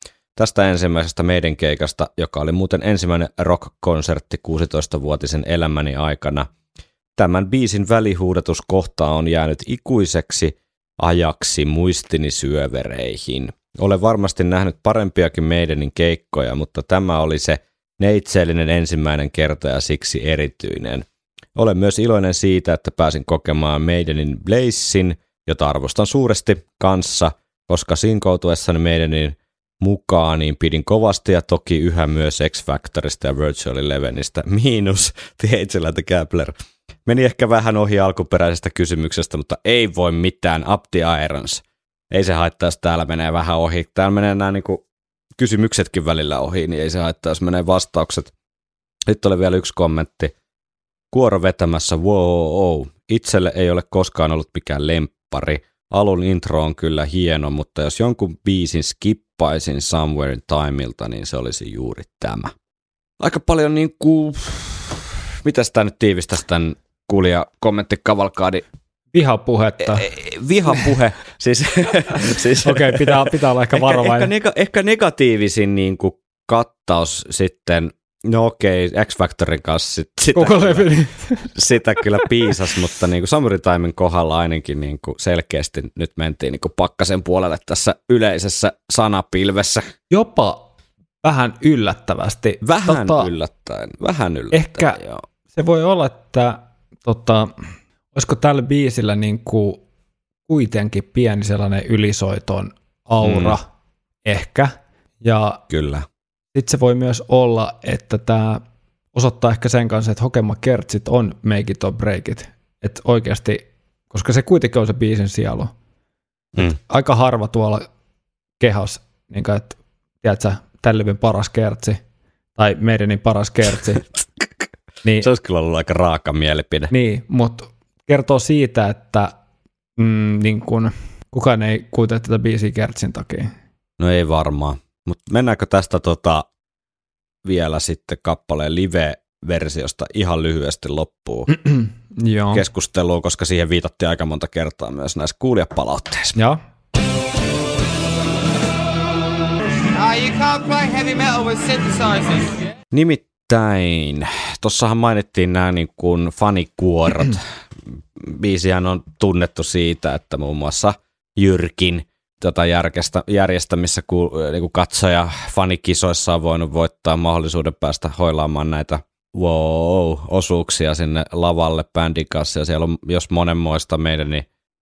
Tästä ensimmäisestä meidän keikasta, joka oli muuten ensimmäinen rock-konsertti 16-vuotisen elämäni aikana. Tämän biisin välihuudatuskohta on jäänyt ikuiseksi ajaksi muistini syövereihin. Olen varmasti nähnyt parempiakin meidänin keikkoja, mutta tämä oli se neitseellinen ensimmäinen kerta ja siksi erityinen. Olen myös iloinen siitä, että pääsin kokemaan Maidenin Blazein, jota arvostan suuresti kanssa, koska sinkoutuessani Maidenin mukaan niin pidin kovasti ja toki yhä myös X-Factorista ja Virtual Elevenistä, miinus The Gabler. Meni ehkä vähän ohi alkuperäisestä kysymyksestä, mutta ei voi mitään, up the irons. Ei se haittaa, jos täällä menee vähän ohi. Täällä menee nämä niinku kysymyksetkin välillä ohi, niin ei se haittaa, jos menee vastaukset. Sitten oli vielä yksi kommentti. Kuoro vetämässä, wow, wow. Itselle ei ole koskaan ollut mikään lemppari. Alun intro on kyllä hieno, mutta jos jonkun biisin skippaisin Somewhere in Timeilta, niin se olisi juuri tämä. Aika paljon niin kuin, mitäs tämä nyt tiivistäisi tämän kuulija kommenttikavalkaadi vihapuhetta? E- vihapuhe, siis, siis Okei, pitää, pitää olla ehkä ehkä, varovainen. ehkä, nega, ehkä negatiivisin niin kuin kattaus sitten, no okei, X-Factorin kanssa sit, sitä, Koko kyllä, levy. sitä kyllä piisas, mutta niin kuin Samurai Timen kohdalla ainakin niin kuin selkeästi nyt mentiin niin kuin pakkasen puolelle tässä yleisessä sanapilvessä. Jopa vähän yllättävästi. Vähän Tota, yllättäen, vähän yllättäen, ehkä- joo. Se voi olla, että tota, olisiko tällä biisillä niin kuin kuitenkin pieni sellainen ylisoiton aura mm. ehkä. Ja Kyllä. Sitten se voi myös olla, että tämä osoittaa ehkä sen kanssa, että Hokema Kertsit on make it or break it. Että oikeasti, koska se kuitenkin on se biisin sielu. Mm. Aika harva tuolla kehas, niin kuin, että tiedätkö, tämän paras kertsi, tai meidänin paras kertsi. niin, Se olisi kyllä ollut aika raaka mielipide. niin, mutta kertoo siitä, että mm, niin kun, kukaan ei kuuntele tätä biisiä kertsin takia. No ei varmaan. Mutta mennäänkö tästä tota vielä sitten kappaleen live-versiosta ihan lyhyesti loppuun Joo. keskusteluun, koska siihen viitattiin aika monta kertaa myös näissä kuulijapalautteissa. Synthesizers. Nimittäin, tossahan mainittiin nämä niin kuin fanikuorot. Biisihän on tunnettu siitä, että muun muassa Jyrkin tota järjestä, järjestämissä ku, niin kuin katsoja fanikisoissa on voinut voittaa mahdollisuuden päästä hoilaamaan näitä wow, osuuksia sinne lavalle bändin kanssa. Ja siellä on jos monenmoista meidän niin